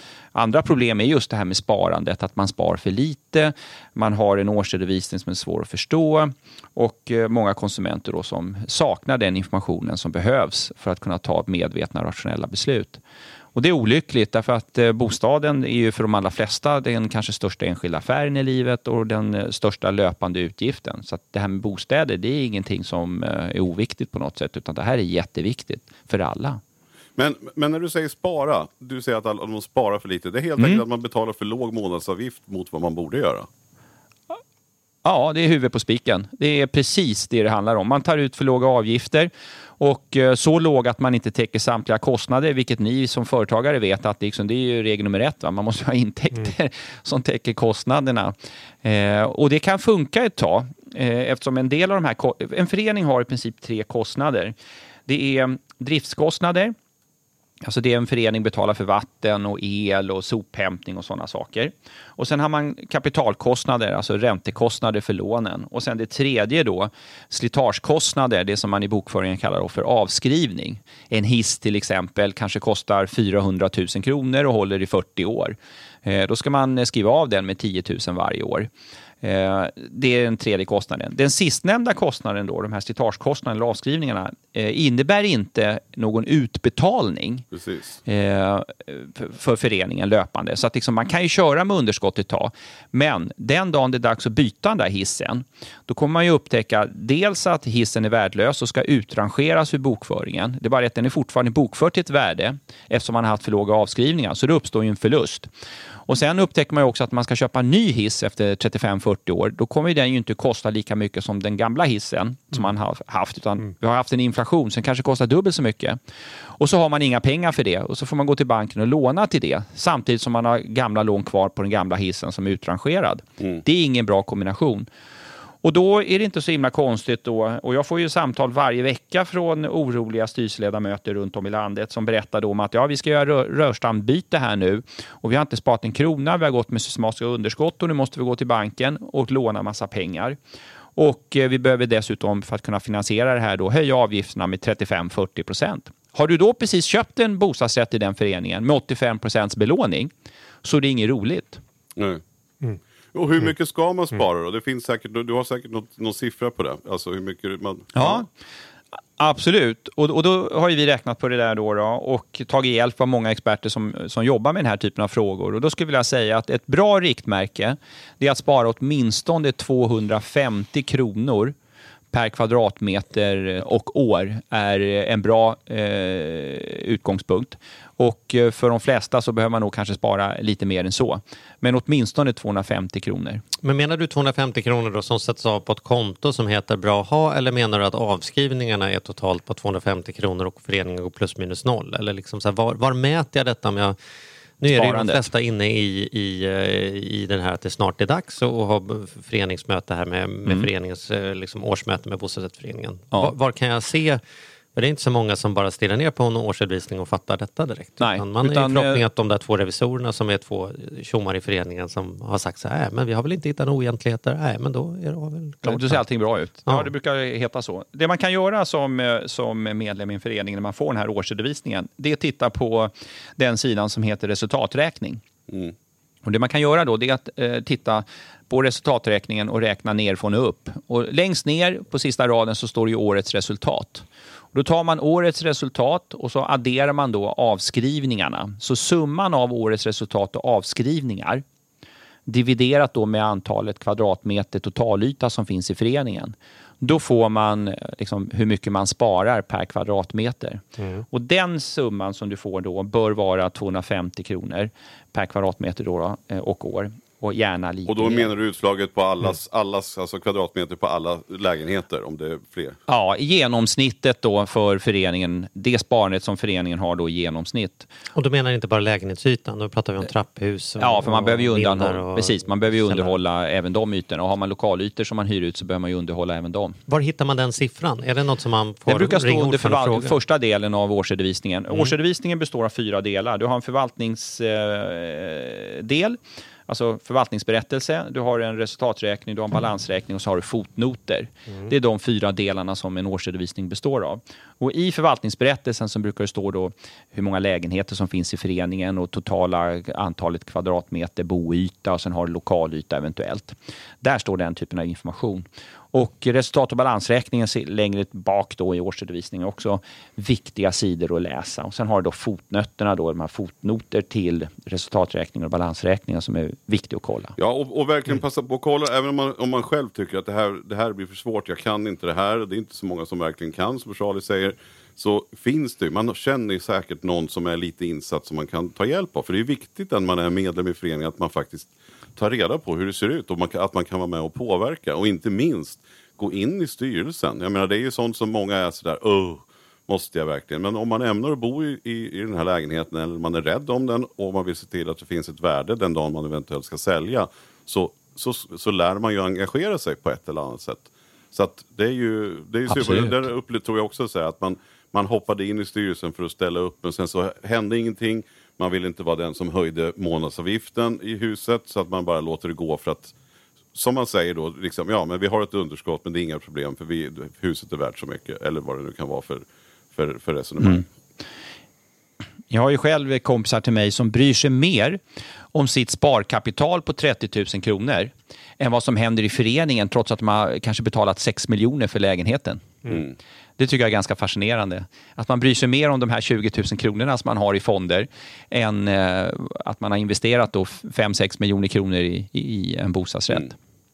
Andra problem är just det här med sparandet, att man spar för lite, man har en årsredovisning som är svår att förstå och eh, många konsumenter då som saknar den informationen som behövs för att kunna ta medvetna rationella beslut. Och det är olyckligt därför att eh, bostaden är ju för de allra flesta den kanske största enskilda affären i livet och den eh, största löpande utgiften. Så det här med bostäder det är ingenting som eh, är oviktigt på något sätt utan det här är jätteviktigt för alla. Men, men när du säger spara, du säger att alla, de sparar för lite. Det är helt Mm. enkelt att man betalar för låg månadsavgift mot vad man borde göra. Ja, det är huvudet på spiken. Det är precis det det handlar om. Man tar ut för låga avgifter och eh, så låga att man inte täcker samtliga kostnader, vilket ni som företagare vet att det, liksom, det är ju regel nummer ett. Va? Man måste ha intäkter som täcker kostnaderna. Eh, och det kan funka ett tag eh, eftersom en del av de här... En förening har i princip tre kostnader. Det är driftskostnader, Alltså det en förening betalar för vatten och el och sophämtning och sådana saker. Och sen har man kapitalkostnader, alltså räntekostnader för lånen. Och sen det tredje då, slitagekostnader, det som man i bokföringen kallar då för avskrivning. En hiss till exempel kanske kostar 400 000 kronor och håller i 40 år. Eh, då ska man skriva av den med 10 000 varje år. Eh, Det är den tredje kostnaden. Den sistnämnda kostnaden, då, de här slitagekostnaderna eller avskrivningarna, eh, innebär inte någon utbetalning Precis. eh, för- för föreningen löpande. Så att liksom, man kan ju köra med underskott ett tag. Men den dagen det är dags att byta den där hissen, då kommer man ju upptäcka dels att hissen är värdelös och ska utrangeras ur bokföringen. Det är bara det att den är fortfarande bokförd till ett värde eftersom man har haft för låga avskrivningar. Så det uppstår ju en förlust. Och sen upptäcker man ju också att man ska köpa en ny hiss efter 35-40 år. Då kommer den ju inte kosta lika mycket som den gamla hissen som man har haft. Utan vi har haft en inflation som kanske kostar dubbelt så mycket. Och så har man inga pengar för det och så får man gå till banken och låna till det. Samtidigt som man har gamla lån kvar på den gamla hissen som är utrangerad. Det är ingen bra kombination. Och då är det inte så himla konstigt då, och jag får ju samtal varje vecka från oroliga styrelseledamöter runt om i landet som berättar då om att ja, vi ska göra rör, rörstambyte här nu och vi har inte sparat en krona, vi har gått med systematiska underskott och nu måste vi gå till banken och låna massa pengar. Och eh, vi behöver dessutom för att kunna finansiera det här då höja avgifterna med 35-40 procent. Har du då precis köpt en bostadsrätt i den föreningen med 85 procents belåning så är det inget roligt. Nej. Och hur mycket ska man spara då? Det finns säkert, du har säkert något, någon siffra på det? Alltså hur mycket man... Ja, absolut. Och, och då har ju vi räknat på det där då, då och tagit hjälp av många experter som, som jobbar med den här typen av frågor. Och då skulle jag vilja säga att ett bra riktmärke det är att spara åtminstone 250 kronor per kvadratmeter och år är en bra eh, utgångspunkt. Och eh, för de flesta så behöver man nog kanske spara lite mer än så. Men åtminstone 250 kronor. Men menar du 250 kronor då som sätts av på ett konto som heter bra ha eller menar du att avskrivningarna är totalt på 250 kronor och föreningen går plus minus noll? Eller liksom så här, var, var mäter jag detta om jag nu är det ju de flesta inne i, i, eh, i den här att det snart är dags att ha föreningsmöte här med, med föreningens eh, liksom årsmöte med bostadsrättsföreningen. Mm. Ja. Var, var kan jag se för det är inte så många som bara stirrar ner på en årsredovisning och fattar detta direkt. Nej, utan man utan, är i förhoppning eh, att de där två revisorerna som är två tjommar i föreningen som har sagt så här, "Äh, men vi har väl inte hittat några oegentligheter, nej men då är det väl klart. Då ser allting bra ut. Ja. Ja. det brukar heta så. Det man kan göra som, eh, som medlem i en förening när man får den här årsredovisningen, det är att titta på den sidan som heter resultaträkning. Och det man kan göra då det är att eh, titta på resultaträkningen och räkna ner från och upp. Och längst ner på sista raden så står det ju årets resultat. Då tar man årets resultat och så adderar man då avskrivningarna. Så summan av årets resultat och avskrivningar dividerat då med antalet kvadratmeter totalyta som finns i föreningen. Då får man eh, liksom hur mycket man sparar per kvadratmeter. Och den summan som du får då bör vara 250 kronor per kvadratmeter då, då, eh, och år. Och gärna lite Och då mer. menar du utslaget på allas, allas alltså kvadratmeter på alla lägenheter om det är fler? Ja, i genomsnittet då för föreningen, det sparandet som föreningen har då i genomsnitt. Och då menar jag inte bara lägenhetsytan, då pratar vi om trapphus och Ja, för man behöver ju undanhålla, och precis, man behöver underhålla även de ytorna. Och har man lokalytor som man hyr ut så behöver man ju underhålla även dem. Var hittar man den siffran? Är det något som man får Det brukar ringa stå under förval- första delen av årsredovisningen. Mm. Årsredovisningen består av fyra delar. Du har en förvaltningsdel, eh, alltså förvaltningsberättelse, du har en resultaträkning, du har en balansräkning och så har du fotnoter. Mm. Det är de fyra delarna som en årsredovisning består av. Och I förvaltningsberättelsen så brukar det stå då hur många lägenheter som finns i föreningen och totala antalet kvadratmeter boyta och sen har du lokalyta eventuellt. Där står den typen av information. Och resultat och balansräkningen längre bak då i årsredovisningen också viktiga sidor att läsa. Och sen har du då fotnötterna, då, de här fotnoter till resultaträkningen och balansräkningen som är viktiga att kolla. Ja, och, och verkligen passa på att kolla, även om man, om man själv tycker att det här, det här blir för svårt, jag kan inte det här, det är inte så många som verkligen kan, som Charlie säger, så finns det, man känner ju säkert någon som är lite insatt som man kan ta hjälp av. För det är viktigt när man är medlem i föreningen att man faktiskt tar reda på hur det ser ut och man, att man kan vara med och påverka. Och inte minst gå in i styrelsen. Jag menar det är ju sånt som många är sådär, Åh, måste jag verkligen? Men om man ämnar att bo i, i, i den här lägenheten eller man är rädd om den och man vill se till att det finns ett värde den dagen man eventuellt ska sälja så, så, så lär man ju engagera sig på ett eller annat sätt. Så att det är ju, det är ju super. Där upplevde tror jag också så här, att man, man hoppade in i styrelsen för att ställa upp men sen så hände ingenting. Man ville inte vara den som höjde månadsavgiften i huset så att man bara låter det gå för att som man säger då, liksom, ja men vi har ett underskott men det är inga problem för vi, huset är värt så mycket. Eller vad det nu kan vara för, för, för resonemang. Jag har ju själv kompisar till mig som bryr sig mer om sitt sparkapital på 30 000 kronor än vad som händer i föreningen trots att de har kanske betalat 6 miljoner för lägenheten. Det tycker jag är ganska fascinerande. Att man bryr sig mer om de här 20 000 kronorna som man har i fonder än eh, att man har investerat då 5-6 miljoner kronor i, i en bostadsrätt.